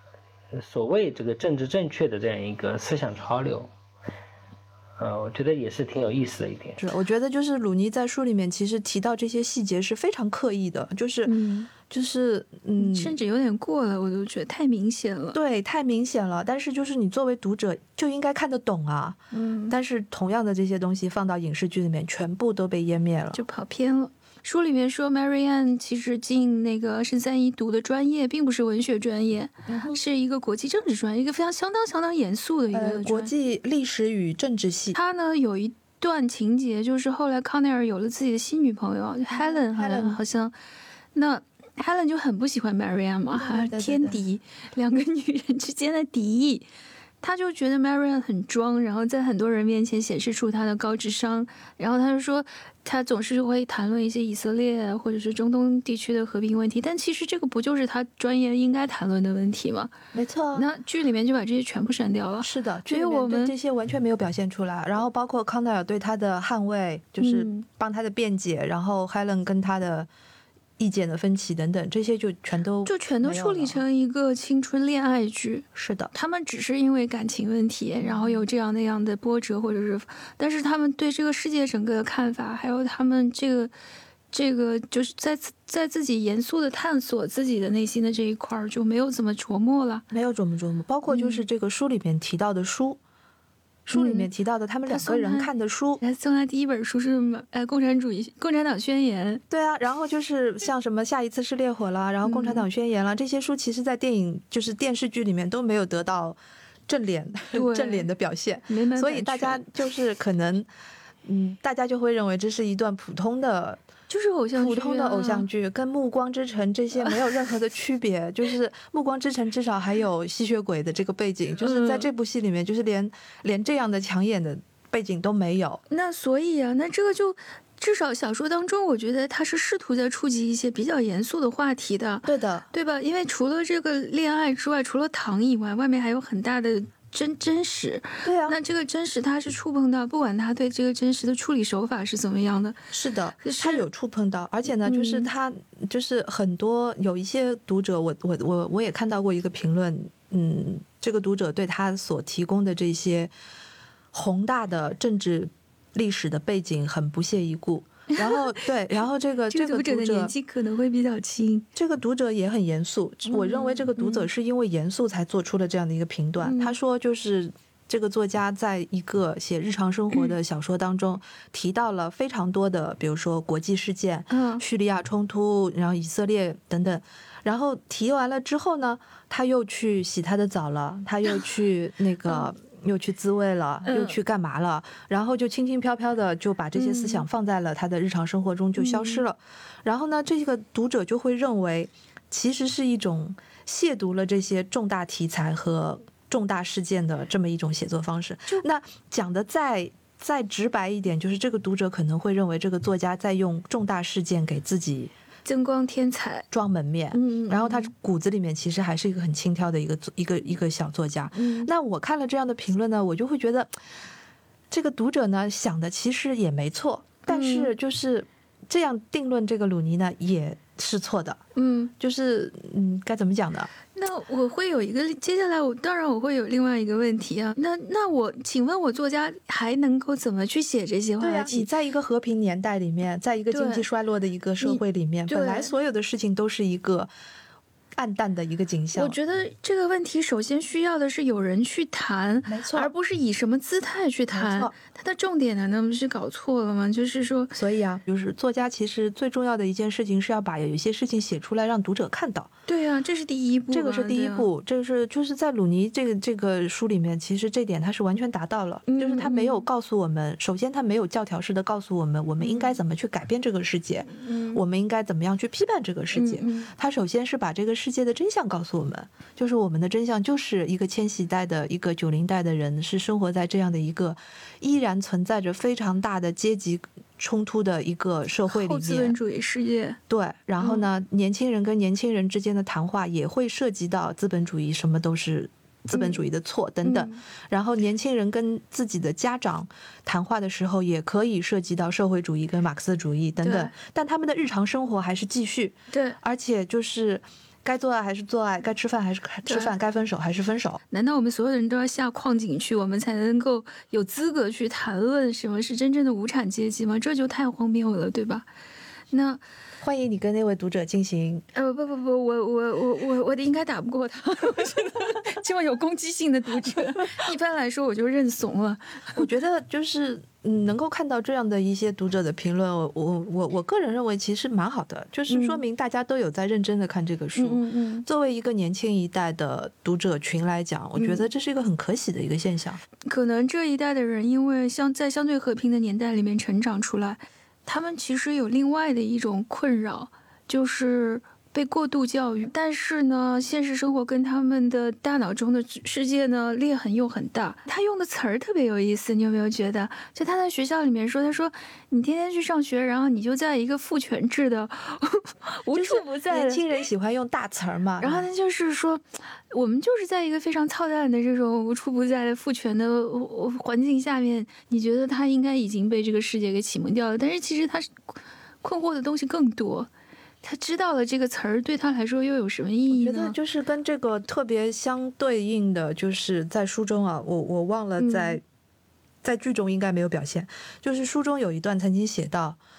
所谓这个政治正确的这样一个思想潮流。呃，我觉得也是挺有意思的一点。是，我觉得就是鲁尼在书里面其实提到这些细节是非常刻意的，就是、嗯，就是嗯，甚至有点过了，我都觉得太明显了。对，太明显了。但是就是你作为读者就应该看得懂啊。嗯，但是同样的这些东西放到影视剧里面，全部都被湮灭了。就跑偏了。书里面说，Marianne 其实进那个圣三一读的专业并不是文学专业，是一个国际政治专业，一个非常相当相当严肃的一个呃，国际历史与政治系。他呢有一段情节，就是后来康奈尔有了自己的新女朋友，就 Helen，好像 Helen 好像，那 Helen 就很不喜欢 Marianne 嘛，对还天敌，两个女人之间的敌意。他就觉得 Marian 很装，然后在很多人面前显示出他的高智商，然后他就说他总是会谈论一些以色列或者是中东地区的和平问题，但其实这个不就是他专业应该谈论的问题吗？没错。那剧里面就把这些全部删掉了。是的，所以我们这些完全没有表现出来。然后包括康奈尔对他的捍卫，就是帮他的辩解，然后 Helen 跟他的。意见的分歧等等，这些就全都就全都处理成一个青春恋爱剧。是的，他们只是因为感情问题，然后有这样那样的波折，或者是，但是他们对这个世界整个的看法，还有他们这个这个就是在在自己严肃的探索自己的内心的这一块儿，就没有怎么琢磨了，没有琢磨琢磨。包括就是这个书里面提到的书。书里面提到的，他们两个人看的书，送他第一本书是《呃共产主义共产党宣言》。对啊，然后就是像什么下一次是烈火了，然后《共产党宣言》了，这些书其实，在电影就是电视剧里面都没有得到正脸正脸的表现，所以大家就是可能，嗯，大家就会认为这是一段普通的。就是偶像剧，普通的偶像剧，跟《暮光之城》这些没有任何的区别。就是《暮光之城》至少还有吸血鬼的这个背景，就是在这部戏里面，就是连连这样的抢眼的背景都没有。那所以啊，那这个就至少小说当中，我觉得他是试图在触及一些比较严肃的话题的。对的，对吧？因为除了这个恋爱之外，除了糖以外，外面还有很大的。真真实，对啊，那这个真实他是触碰到，不管他对这个真实的处理手法是怎么样的，是的，他有触碰到，而且呢，就是他就是很多有一些读者，我我我我也看到过一个评论，嗯，这个读者对他所提供的这些宏大的政治历史的背景很不屑一顾。然后对，然后这个 这个读者的年纪可能会比较轻，这个读者也很严肃。我认为这个读者是因为严肃才做出了这样的一个评断。他说，就是这个作家在一个写日常生活的小说当中提到了非常多的，比如说国际事件，嗯，叙利亚冲突，然后以色列等等。然后提完了之后呢，他又去洗他的澡了，他又去那个。又去自慰了，又去干嘛了？然后就轻轻飘飘的就把这些思想放在了他的日常生活中，就消失了。然后呢，这个读者就会认为，其实是一种亵渎了这些重大题材和重大事件的这么一种写作方式。那讲的再再直白一点，就是这个读者可能会认为，这个作家在用重大事件给自己。增光添彩，装门面。嗯，然后他骨子里面其实还是一个很轻佻的一个一个一个小作家。嗯，那我看了这样的评论呢，我就会觉得，这个读者呢想的其实也没错，但是就是这样定论这个鲁尼呢也是错的。嗯，就是嗯该怎么讲呢？那我会有一个，接下来我当然我会有另外一个问题啊。那那我请问，我作家还能够怎么去写这些话题？你在一个和平年代里面，在一个经济衰落的一个社会里面，本来所有的事情都是一个。暗淡的一个景象。我觉得这个问题首先需要的是有人去谈，没错，而不是以什么姿态去谈。它的重点难道不是搞错了吗？就是说，所以啊，就是作家其实最重要的一件事情是要把有一些事情写出来，让读者看到。对啊，这是第一步。这个是第一步，这个是就是在鲁尼这个这个书里面，其实这点他是完全达到了，就是他没有告诉我们，首先他没有教条式的告诉我们，我们应该怎么去改变这个世界，我们应该怎么样去批判这个世界。他首先是把这个世界的真相告诉我们，就是我们的真相就是一个千禧代的一个九零代的人是生活在这样的一个依然存在着非常大的阶级冲突的一个社会里面，资本主义世界。对，然后呢，年轻人跟年轻人之间的谈话也会涉及到资本主义，什么都是资本主义的错等等。然后年轻人跟自己的家长谈话的时候，也可以涉及到社会主义跟马克思主义等等。但他们的日常生活还是继续。对，而且就是。该做爱还是做爱，该吃饭还是吃饭，该分手还是分手。难道我们所有人都要下矿井去，我们才能够有资格去谈论什么是真正的无产阶级吗？这就太荒谬了，对吧？那。欢迎你跟那位读者进行。呃不不不，我我我我我应该打不过他。我觉得这么有攻击性的读者，一般来说我就认怂了。我觉得就是嗯，能够看到这样的一些读者的评论，我我我个人认为其实蛮好的，就是说明大家都有在认真的看这个书。嗯嗯。作为一个年轻一代的读者群来讲，我觉得这是一个很可喜的一个现象。可能这一代的人因为相在相对和平的年代里面成长出来。他们其实有另外的一种困扰，就是被过度教育，但是呢，现实生活跟他们的大脑中的世界呢裂痕又很大。他用的词儿特别有意思，你有没有觉得？就他在学校里面说，他说你天天去上学，然后你就在一个父权制的 无处不在。年轻人喜欢用大词儿嘛，然后他就是说，我们就是在一个非常操蛋的这种无处不在的父权的环境下面，你觉得他应该已经被这个世界给启蒙掉了，但是其实他是困惑的东西更多。他知道了这个词儿对他来说又有什么意义呢？我觉得就是跟这个特别相对应的，就是在书中啊，我我忘了在在剧中应该没有表现，就是书中有一段曾经写到。